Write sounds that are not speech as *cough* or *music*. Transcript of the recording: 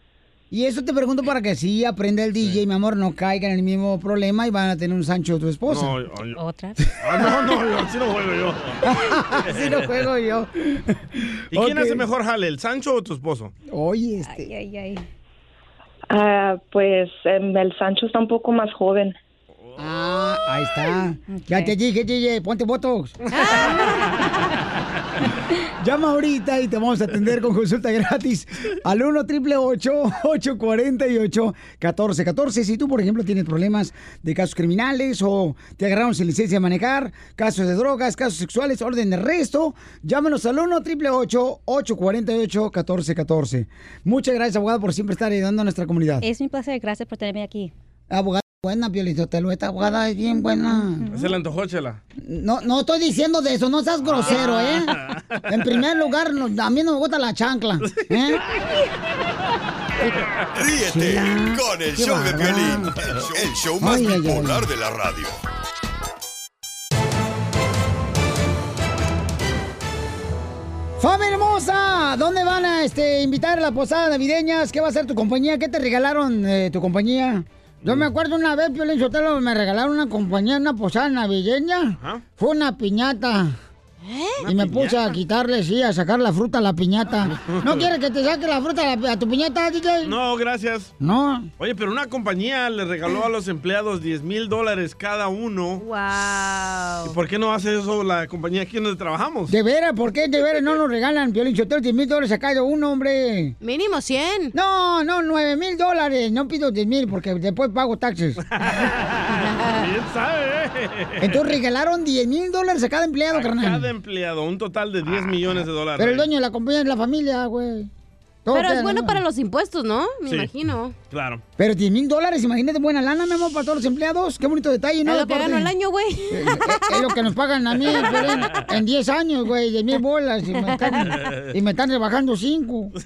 Y eso te pregunto para que sí aprenda el DJ, mi amor, no caiga en el mismo problema y van a tener un Sancho tu esposa. No, yo- yo- Otra. Ah, no, no, yo así no juego yo. *laughs* Así no juego yo. ¿Y quién hace mejor jale, el Sancho o tu esposo? Oye, este. Ay, ay, ay. Ah, pues em, el Sancho está un poco más joven. Ah, ahí está. Ya te dije, DJ, ponte botox. *laughs* Llama ahorita y te vamos a atender con consulta gratis al 1 triple 848 1414 Si tú, por ejemplo, tienes problemas de casos criminales o te agarraron sin licencia de manejar, casos de drogas, casos sexuales, orden de arresto, llámenos al 1 triple 848 1414 Muchas gracias, abogado, por siempre estar ayudando a nuestra comunidad. Es mi placer, gracias por tenerme aquí. Abogada buena, Piolizotelo. Esta abogada es bien buena. Se le antojó, Chela. No, no estoy diciendo de eso, no seas grosero, ¿eh? En primer lugar, no- a mí no me gusta la chancla. ¿eh? Ríete con el Qué show de. Piolín, el show, el show más Ay, ay, ay. bipolar de la radio. ¡Familia hermosa! ¿Dónde van a este, invitar a las posadas navideñas? ¿Qué va a ser tu compañía? ¿Qué te regalaron eh, tu compañía? Yo me acuerdo una vez, Piolín Sotelo, me regalaron una compañía, una posada navideña. Fue una piñata. Y me puse a quitarle, sí, a sacar la fruta a la piñata. ¿No quieres que te saque la fruta a, la- a tu piñata, DJ? No, gracias. No. Oye, pero una compañía le regaló a los empleados 10 mil dólares cada uno. ¡Wow! ¿Y por qué no hace eso la compañía aquí donde trabajamos? ¿De veras? ¿Por qué de veras no nos regalan, Piolín Sotelo, 10 mil dólares a cada uno, hombre? Mínimo 100. No, no, 9 mil dólares. No pido 10 mil porque después pago taxes. *laughs* Bien sabe, ¿eh? Entonces regalaron 10 mil dólares a cada empleado, A carnal. cada empleado, un total de 10 millones de dólares. Pero el dueño de la compañía es la familia, güey. Todo Pero es en bueno para los impuestos, ¿no? Me Sí. imagino. Claro. Pero 10 mil dólares, imagínate, buena lana, mi amor, para todos los empleados. Qué bonito detalle, ¿no? Es lo que gano el año, güey. Eh, eh, Es lo que nos pagan a mí, *laughs* pero en, en 10 años, güey, 10 mil bolas. Y me, están, y me están rebajando 5.